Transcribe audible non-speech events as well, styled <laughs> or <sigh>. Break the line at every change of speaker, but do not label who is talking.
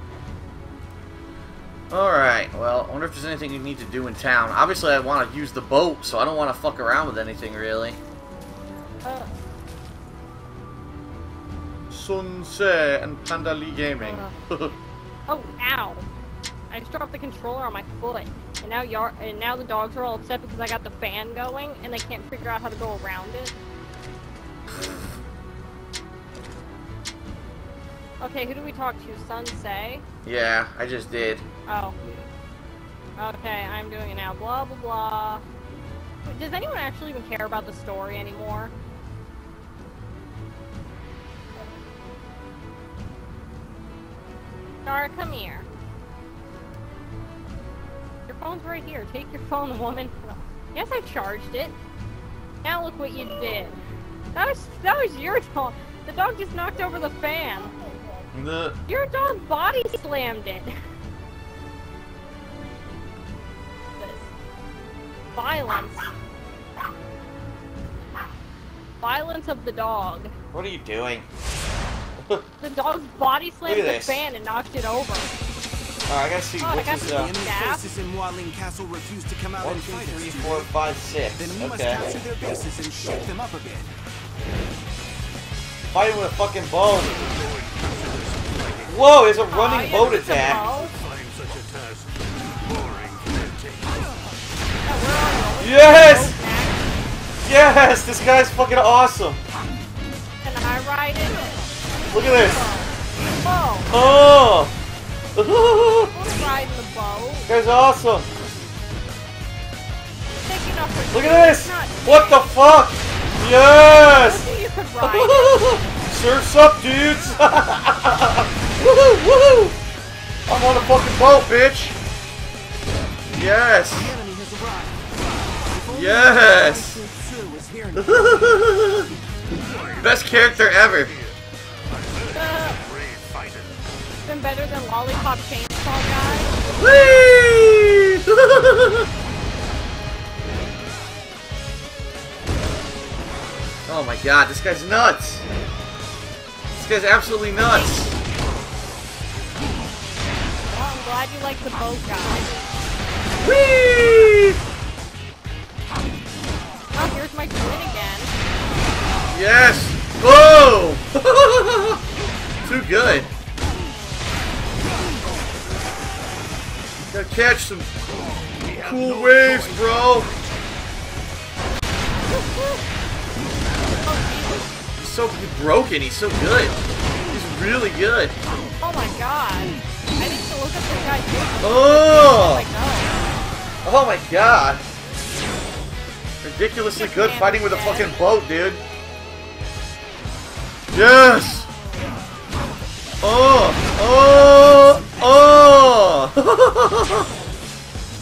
Alright, well, I wonder if there's anything you need to do in town. Obviously, I want to use the boat, so I don't want to fuck around with anything, really.
Uh,
Sunset and Panda Lee Gaming. <laughs>
oh, ow! I just dropped the controller on my foot, and now yar and now the dogs are all upset because I got the fan going, and they can't figure out how to go around it. Okay, who do we talk to? Sun Ce?
yeah, I just did.
Oh. Okay, I'm doing it now. Blah, blah, blah. Does anyone actually even care about the story anymore? Dara, come here. Your phone's right here. Take your phone, <laughs> woman. Yes, I charged it. Now look what you did. That was that was your <laughs> dog. The dog just knocked over the fan.
The
Your dog body slammed it. This. Violence. Violence of the dog.
What are you doing?
The dog's body slammed the
this.
fan and knocked it over.
Alright, I gotta see
Oh, I
what's
got
his,
the
uh,
enemy
staff.
forces in Waling Castle refuse to come out
One,
and
two,
fight
three,
us.
four, five, six.
Then we must capture their bases and shake them up a bit.
Fighting with a fucking bow. Whoa, it's a running boat attack.
bow.
Find such a task boring and taking.
Yeah, we're on a roller
Yes! Yes, this guy's fucking awesome.
Can I ride it?
Look at this. Oh.
Who's riding the boat? <laughs>
this guy's awesome.
Taking off her
Look at this. What the fuck? Yes.
you could ride it.
Surf's up, dudes! <laughs> woohoo, woohoo! I'm on a fucking boat, bitch! Yes!
The enemy has arrived. If only
Yes!
Sun Tzu was here now.
Best character ever!
Brave
been better than Lollipop Chainsaw Guy.
Whee! <laughs> oh my god, this guy's nuts! This guy's absolutely nuts!
Glad you like the boat guy.
Whee!
Oh, here's my twin again.
Yes! Boom! <laughs> Too good. Gotta catch some cool waves, bro. He's so broken. He's so good. He's really good.
Oh my god. I need to look up this guy's.
Oh!
Like, no.
Oh my god. Ridiculously good fighting with a fucking boat, dude. Yes! Oh! Oh! Oh! <laughs>